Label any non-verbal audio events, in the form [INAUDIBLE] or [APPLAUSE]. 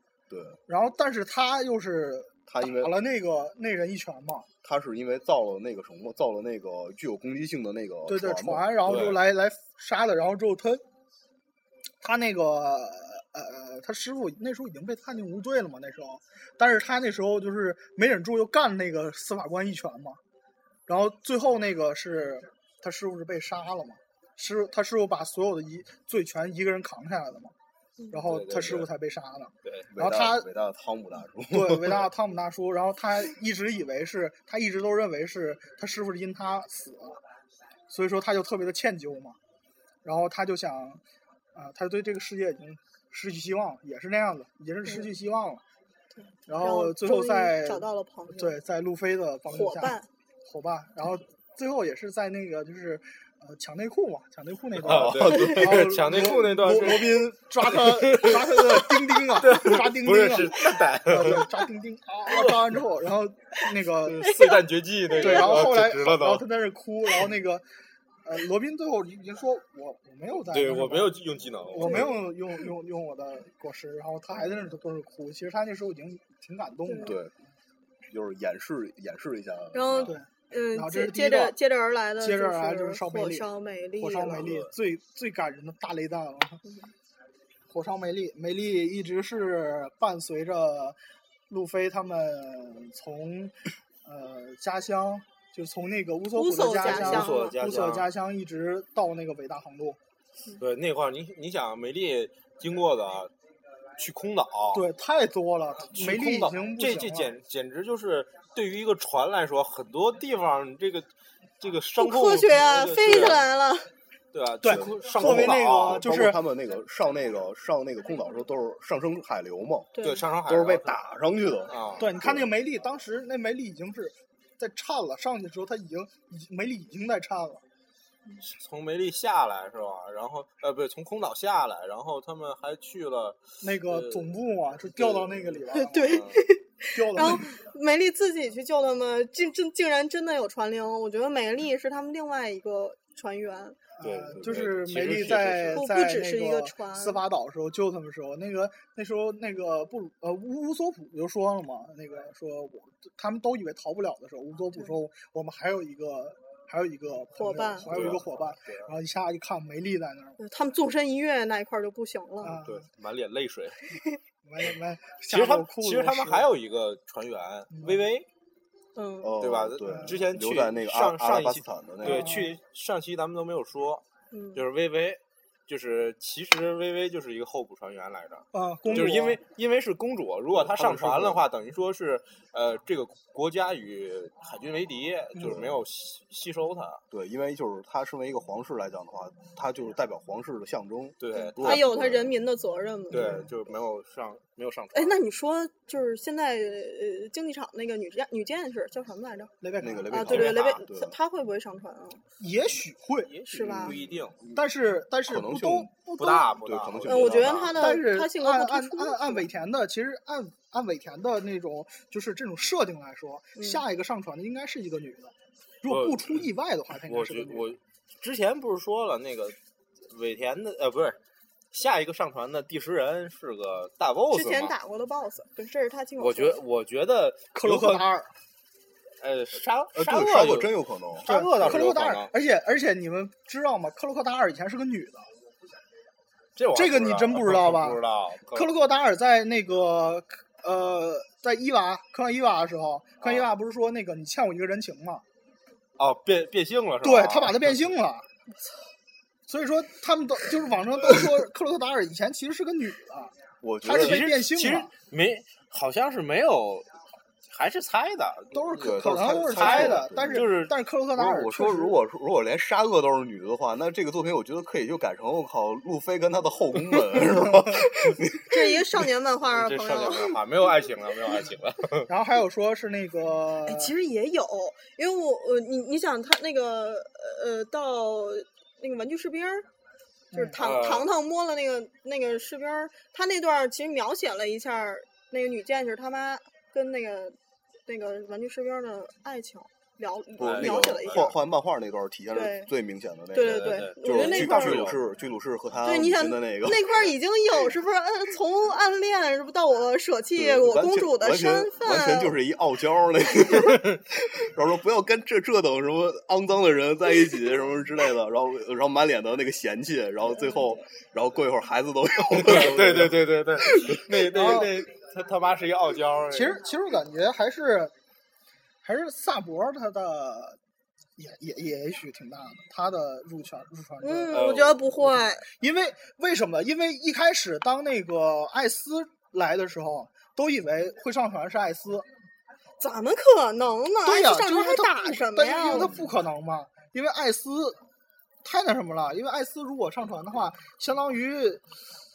对然后但是他又是他因为打了那个那人一拳嘛，他是因为造了那个什么，造了那个具有攻击性的那个对对嘛船，然后对就来来杀了，然后之后他他那个呃他师傅那时候已经被判定无罪了嘛，那时候，但是他那时候就是没忍住又干那个司法官一拳嘛，然后最后那个是他师傅是被杀了嘛，师傅他师傅把所有的一罪全一个人扛下来的嘛，然后对对他师对傅才被杀的。伟然后大他伟大的汤姆大叔， [LAUGHS] 对，[LAUGHS] 伟大的汤姆大叔，然后他一直以为是，他一直都认为是他师傅是因他死了，所以说他就特别的歉疚嘛，然后他就想，啊、他对这个世界已经失去希望了，也是那样子，也是失去希望了，然然后最终后于在找到了朋友，对在路飞的帮助伙下伴，伙伴，然后最后也是在那个就是呃抢内裤嘛，抢内裤那段啊儿，对然后抢内裤那段罗是罗宾 [LAUGHS] 抓他抓他的丁丁啊，抓丁不是丁啊，是。蛋蛋啊对，扎钉钉啊，扎完之后，然后那个碎蛋绝技那个，对，然后后来，简直然了都后他。在那儿哭，然后那个呃，罗宾最后已经说我我没有在，对我没有，用技能，我没有用用用我的果实，然后他还在那儿跟着哭，其实他那时候已经挺感动的，对，就是演示演示一下，然后对嗯然，后这接是第接一着段接着而来的接着而来就是是烧梅火粒烧梅粒了，火烧梅丽最最感人的大雷弹了嗯。 [LAUGHS] 火烧梅丽，梅丽一直是伴随着路飞他们从呃家乡，就从那个乌索乌普的索家乡，乡乌索家乌索乡家乡一直到那个伟大航路。对那块儿，你你想梅丽经过的，去空岛，对，太多了，啊去梅丽空已岛经，不这行啊这了简简直就是对于一个船来说，很多地方这个这个伤不控科学啊，对飞起来了，对啊，对去空上作空为那岛啊个，就啊包括是他们那个上那个上那个空岛的时候都是上升海流嘛，对上山海都是被楼打上去的，啊，对，你看那个梅丽，当时那梅丽已经是在颤了，上去的时候他已经已经梅丽已经在颤了。从梅丽下来是吧？然后呃，不是从空岛下来，然后他们还去了，那个呃总部嘛，就掉到那个里边儿了，对。掉然到那后个梅丽自己去救他们，竟竟竟然真的有传令。我觉得梅丽是他们另外一个船员，对呃对对就是其梅实丽是在不哦不在只是一那个个船司法岛的时候救他们的时候，那个那时候那个布鲁呃乌乌索普就说了嘛，那个说我他们都以为逃不了的时候，乌索普说我们还有一个还有一个朋嗯伙友伴还有一对个伙伴，对啊然后一下一看梅丽在那儿呃他们纵身一跃那一块儿就不行了。啊，对，满脸泪水。没没，其实他们们其实他们还有一个船员微微，嗯，哦对吧对，之前留去在那个阿上阿拉上一巴期斯坦的那对，个，去上期咱们都没有说，嗯就是微微，就是其实微微就是一个候补船员来着，啊，公就是主因为因为是公主，如果她他上们是船公的主话，等于说是呃这个国家与海军为敌，就是嗯没有吸吸收她，对，因为就是他身为一个皇室来讲的话，他就是代表皇室的象征，对，如果他有他人民的责任嘛。对，就是没有上没有上船。哎，那你说就是现在呃竞技场那个女战女剑士叫什么来着？雷贝卡那个雷贝啊，卡对对，雷雷贝贝卡对她她会不会上船啊？也许会，也许是吧不一定，但是但是可能不性都不不都大不对大，可能性嗯，不我大觉得他的但是他性格按不按突出按，按尾田的，其实按按尾田的那种就是这种设定来说，嗯下一个上船的应该是一个女的。如果我不出意外的话，她应该我是觉个女的。我之前不是说了那个尾田的呃不是下一个上传的第十人是个大 boss 之前嘛？打过的 BOSS，对，这是他经手我觉得我觉得克罗克达达尔，呃沙呃，沙对，沙有真有可能。沙恶倒啊克是罗有克达可尔能，，而且而且你们知道吗？克罗克达尔以前是个女的。哦这我还这个不你知道真不知道吧不知道克罗克达尔在那个呃，在伊娃克朗伊娃的时候，克朗伊娃不是说那个你欠我一个人情吗？哦变变性了是吧？对他把他变性了。所以说，他们都就是网上都说克罗克达尔以前其实是个女的，我觉他是得哦其被实变性其实了没好像是没有，还是猜的，都是可对都可是能都是猜猜猜的的，但是就是但是克罗克不达尔是我确说，实如果如果连沙恶都是女的话，那这个作品我觉得可以就改成我靠路飞跟他的后宫们是吧？这是一个少年漫画这朋上面友。没 [LAUGHS] 有啊，没有爱情了，没有爱情了。然后还有说是那个哎，其实也有，因为我我你你想他那个呃到那个玩具士兵儿，就是嗯糖呃糖糖摸了那个那个士兵儿，他那段儿其实描写了一下儿那个女剑士他妈跟那个那个玩具士兵儿的爱情，聊不是哎那描个写了一下画儿。画漫画那段体现对是最明显的那个，对对对对，就我觉得是那巨块大儿巨鲁士巨鲁士和他对，母你想亲的那个，那块儿已经有，是不是？嗯，从暗恋，是不到我舍弃对我完公全主的完全身份，完全就是一呃傲娇儿那 [LAUGHS] 个，然后说不要跟这这等什么肮脏的人在一起什么之类的，然后然后满脸的那个嫌弃，然后最后然后过一会儿孩 [LAUGHS] 子都有了，对对对对对，那然那后那他他妈是一个傲娇。哎其实其实我感觉还是还是萨博他的也也也许挺大的，他的入圈入圈率。嗯，呃我觉得不会，因为为什么？因为一开始当那个艾斯来的时候，都以为会上船是艾斯，怎么可能呢？哎对呀、这上就头是还他打不什么但是呀因为？他不可能嘛，因为艾斯太那什么了，因为艾斯如果上船的话，相当于